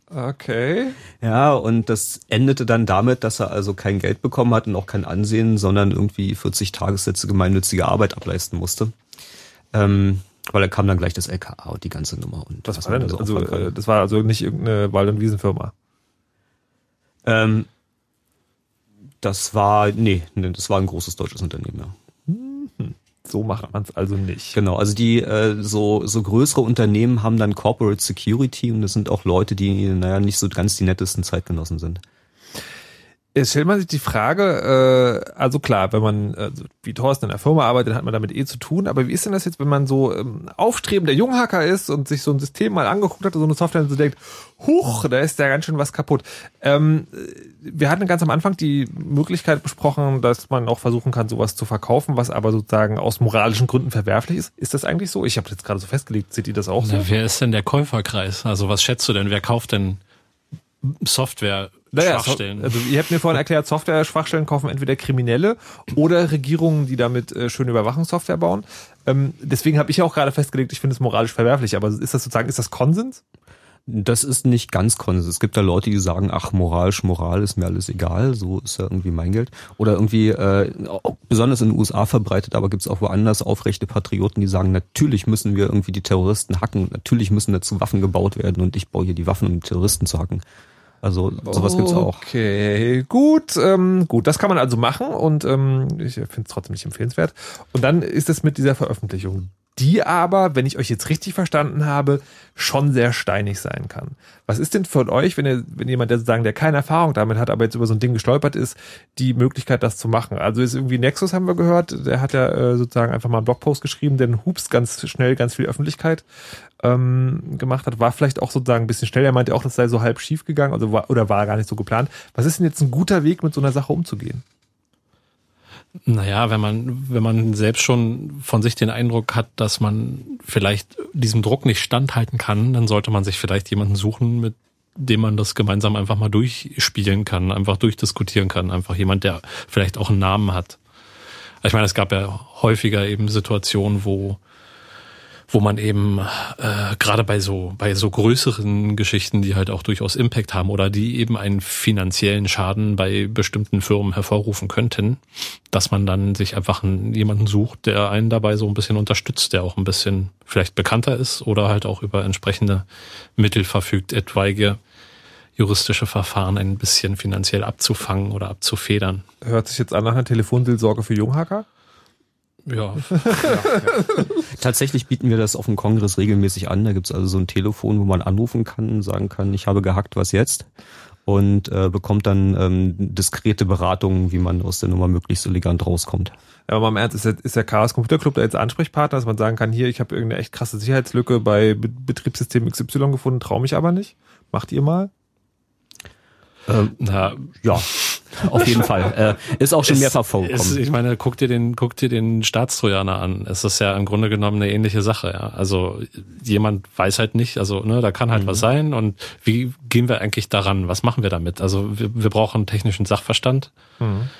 Okay. Ja, und das endete dann damit, dass er also kein Geld bekommen hat und auch kein Ansehen, sondern irgendwie 40 Tagessätze gemeinnützige Arbeit ableisten musste. Ähm, weil da kam dann gleich das LKA und die ganze Nummer. Und was war denn das? Also, äh, das war also nicht irgendeine Wald- und Wiesenfirma? Ähm, das war, nee, nee, das war ein großes deutsches Unternehmen, ja. Mhm. So macht man es also nicht. Genau, also die äh, so so größere Unternehmen haben dann Corporate Security und das sind auch Leute, die naja nicht so ganz die nettesten Zeitgenossen sind. Jetzt stellt man sich die Frage, äh, also klar, wenn man also wie Thorsten in der Firma arbeitet, dann hat man damit eh zu tun, aber wie ist denn das jetzt, wenn man so ähm, aufstrebender Junghacker ist und sich so ein System mal angeguckt hat, so eine Software und so denkt, huch, da ist ja ganz schön was kaputt. Ähm, wir hatten ganz am Anfang die Möglichkeit besprochen, dass man auch versuchen kann, sowas zu verkaufen, was aber sozusagen aus moralischen Gründen verwerflich ist. Ist das eigentlich so? Ich habe jetzt gerade so festgelegt, seht ihr das auch so? Na, wer ist denn der Käuferkreis? Also was schätzt du denn, wer kauft denn Software naja, Schwachstellen. also ihr habt mir vorhin erklärt, Software-Schwachstellen kaufen entweder Kriminelle oder Regierungen, die damit äh, schöne Überwachungssoftware bauen. Ähm, deswegen habe ich auch gerade festgelegt, ich finde es moralisch verwerflich. Aber ist das sozusagen, ist das Konsens? Das ist nicht ganz Konsens. Es gibt da Leute, die sagen, ach, moralisch, Moral ist mir alles egal, so ist ja irgendwie mein Geld. Oder irgendwie, äh, besonders in den USA verbreitet, aber gibt es auch woanders aufrechte Patrioten, die sagen, natürlich müssen wir irgendwie die Terroristen hacken, natürlich müssen dazu Waffen gebaut werden und ich baue hier die Waffen, um die Terroristen zu hacken. Also sowas gibt's auch. Okay, gut, ähm, gut, das kann man also machen und ähm, ich finde es trotzdem nicht empfehlenswert. Und dann ist es mit dieser Veröffentlichung die aber, wenn ich euch jetzt richtig verstanden habe, schon sehr steinig sein kann. Was ist denn von euch, wenn ihr, wenn jemand, der sozusagen, der keine Erfahrung damit hat, aber jetzt über so ein Ding gestolpert ist, die Möglichkeit, das zu machen? Also ist irgendwie Nexus, haben wir gehört, der hat ja äh, sozusagen einfach mal einen Blogpost geschrieben, der Hups ganz schnell ganz viel Öffentlichkeit ähm, gemacht hat, war vielleicht auch sozusagen ein bisschen schnell. Er meinte auch, das sei so halb schief gegangen, also war, oder war gar nicht so geplant. Was ist denn jetzt ein guter Weg, mit so einer Sache umzugehen? Naja, wenn man, wenn man selbst schon von sich den Eindruck hat, dass man vielleicht diesem Druck nicht standhalten kann, dann sollte man sich vielleicht jemanden suchen, mit dem man das gemeinsam einfach mal durchspielen kann, einfach durchdiskutieren kann. Einfach jemand, der vielleicht auch einen Namen hat. Ich meine, es gab ja häufiger eben Situationen, wo wo man eben äh, gerade bei so bei so größeren Geschichten, die halt auch durchaus Impact haben oder die eben einen finanziellen Schaden bei bestimmten Firmen hervorrufen könnten, dass man dann sich einfach einen, jemanden sucht, der einen dabei so ein bisschen unterstützt, der auch ein bisschen vielleicht bekannter ist oder halt auch über entsprechende Mittel verfügt, etwaige juristische Verfahren ein bisschen finanziell abzufangen oder abzufedern. Hört sich jetzt an nach einer Telefonseelsorge für Junghacker? Ja. ja, ja. Tatsächlich bieten wir das auf dem Kongress regelmäßig an. Da gibt's also so ein Telefon, wo man anrufen kann und sagen kann, ich habe gehackt, was jetzt? Und äh, bekommt dann ähm, diskrete Beratungen, wie man aus der Nummer möglichst elegant rauskommt. Ja, aber mal im Ernst, ist der, ist der Chaos Computer Club da jetzt Ansprechpartner, dass man sagen kann, hier, ich habe irgendeine echt krasse Sicherheitslücke bei Betriebssystem XY gefunden, traue mich aber nicht. Macht ihr mal? Ähm, Na, ja, auf jeden Fall. Äh, ist auch schon mehrfach vorgekommen. Ist, ich meine, guck dir den, guck dir den Staatstrojaner an. Es ist ja im Grunde genommen eine ähnliche Sache. Ja. Also jemand weiß halt nicht, also ne, da kann halt mhm. was sein. Und wie gehen wir eigentlich daran? Was machen wir damit? Also wir, wir brauchen technischen Sachverstand. Mhm.